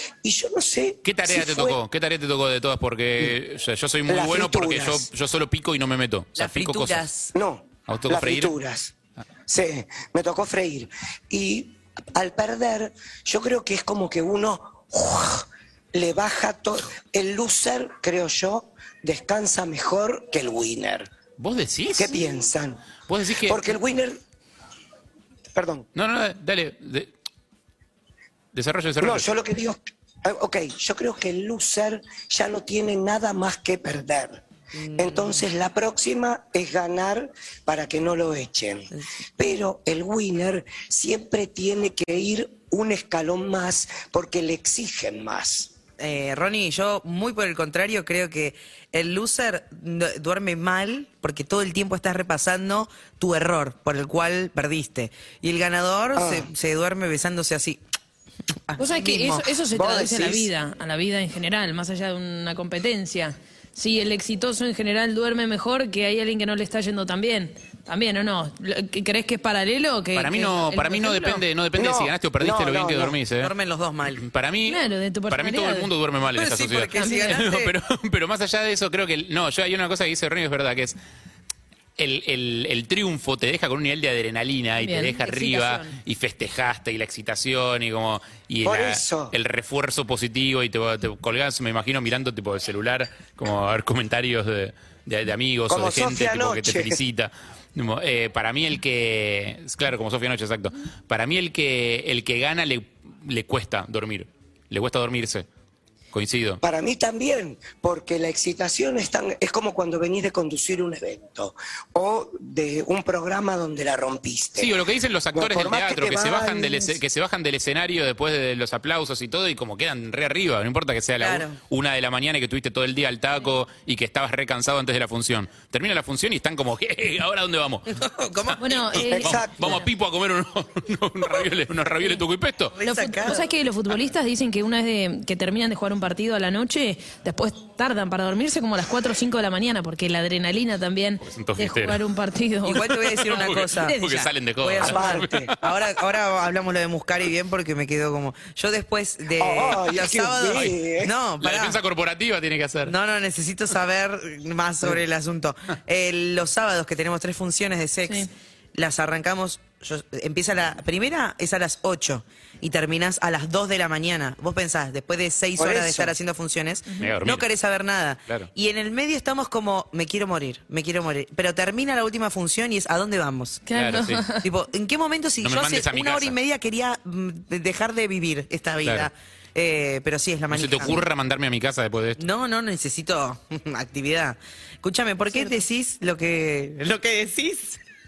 Y yo no sé. ¿Qué tarea si te fue- tocó? ¿Qué tarea te tocó de todas? Porque o sea, yo soy muy Las bueno porque yo, frituras. yo solo pico y no me meto. O sea, Las pico cosas. frituras. No, ¿A vos te tocó las freír? Ah. frituras. Sí, me tocó freír. Y al perder, yo creo que es como que uno ¡uf! le baja todo. El loser, creo yo, descansa mejor que el winner. ¿Vos decís? ¿Qué piensan? Vos decís que. Porque el winner. Perdón. No, no, dale. De... Desarrollo, desarrollo. No, yo lo que digo. es que- ah, Ok, yo creo que el loser ya no tiene nada más que perder. Mm. Entonces la próxima es ganar para que no lo echen. Pero el winner siempre tiene que ir un escalón más porque le exigen más. Eh, Ronnie, yo muy por el contrario creo que el loser n- duerme mal porque todo el tiempo estás repasando tu error por el cual perdiste. Y el ganador Ah. se, se duerme besándose así. Ah, Vos sabés que Mismo. eso, eso se Vos traduce a la decís- vida, a la vida en general, más allá de una competencia. Si el exitoso en general duerme mejor que hay alguien que no le está yendo tan bien. También o no. Lo- ¿Crees que es paralelo? Que, Para mí que no, el para mí no ejemplo? depende, no depende de si ganaste o perdiste lo bien que dormís, eh. Duermen los dos mal. Para mí, Claro, de tu para mí todo el personalidad. mundo duerme mal en Pero esta sí, sociedad. porque si ganaste- No, pero, pero más allá de eso, creo que. el- No, yo hay una cosa que dice Ronnie, es verdad, que es. El, el- el triunfo te deja con un nivel de adrenalina y Bien, te deja arriba excitación. y festejaste y la excitación y como y Por la- eso. el refuerzo positivo y te, te colgás, me imagino, mirando tipo el celular, como a ver comentarios de, de- de amigos Como o de gente Sofía tipo, que te anoche. felicita. Como, eh, para mí el que, claro, como Sofía Noche, exacto. Para mí el que el que gana le, le cuesta dormir, le cuesta dormirse. Coincido. Para mí también, porque la excitación es, tan- es como cuando venís de conducir un evento o de un programa donde la rompiste. Sí, o lo que dicen los actores Por del más que teatro, te que se, bajan del, bailes. ese- que se bajan del escenario después de los aplausos y todo y como quedan re arriba, no importa que sea la Claro. u- una de la mañana y que tuviste todo el día al taco y que estabas re cansado antes de la función. Termina la función y están como, "Eh, ¿ahora dónde vamos? ¿Cómo? Bueno, eh, Vamos, vamos a Pipo a comer unos, unos ravioles, unos ravioles tuco y pesto. Los fut- ¿Vos sabés que los futbolistas dicen que una vez de- que terminan de jugar un partido a la noche, después tardan para dormirse como a las 4 o 5 de la mañana, porque la adrenalina también son todos de fiesteros. jugar un partido. Igual te voy a decir una Porque- cosa. porque salen de joda. Voy a sumar. Aparte. Ahora, ahora hablamos lo de Muscari bien porque me quedo como. Yo después de Oh, los qué sábados. bien. No, La pará. defensa corporativa tiene que hacer. No, no, necesito saber más sobre el asunto. Eh, los sábados que tenemos tres funciones de sex, las arrancamos. yo- empieza la primera es a las 8 y terminás a las 2 de la mañana. Vos pensás, después de 6 Por horas de eso. estar haciendo funciones, voy a dormir. no querés saber nada. Claro. Y en el medio estamos como, me quiero morir, me quiero morir. Pero termina la última función y es, ¿a dónde vamos? Claro, sí. Tipo, ¿en qué momento si No me yo hace mandes a mi una hora casa. y media quería mm, dejar de vivir esta vida? Claro. Eh, pero sí, es la No se manija. te ocurra mandarme a mi casa después de esto. No, no, necesito actividad. Escúchame, ¿por qué decís lo que, lo que decís?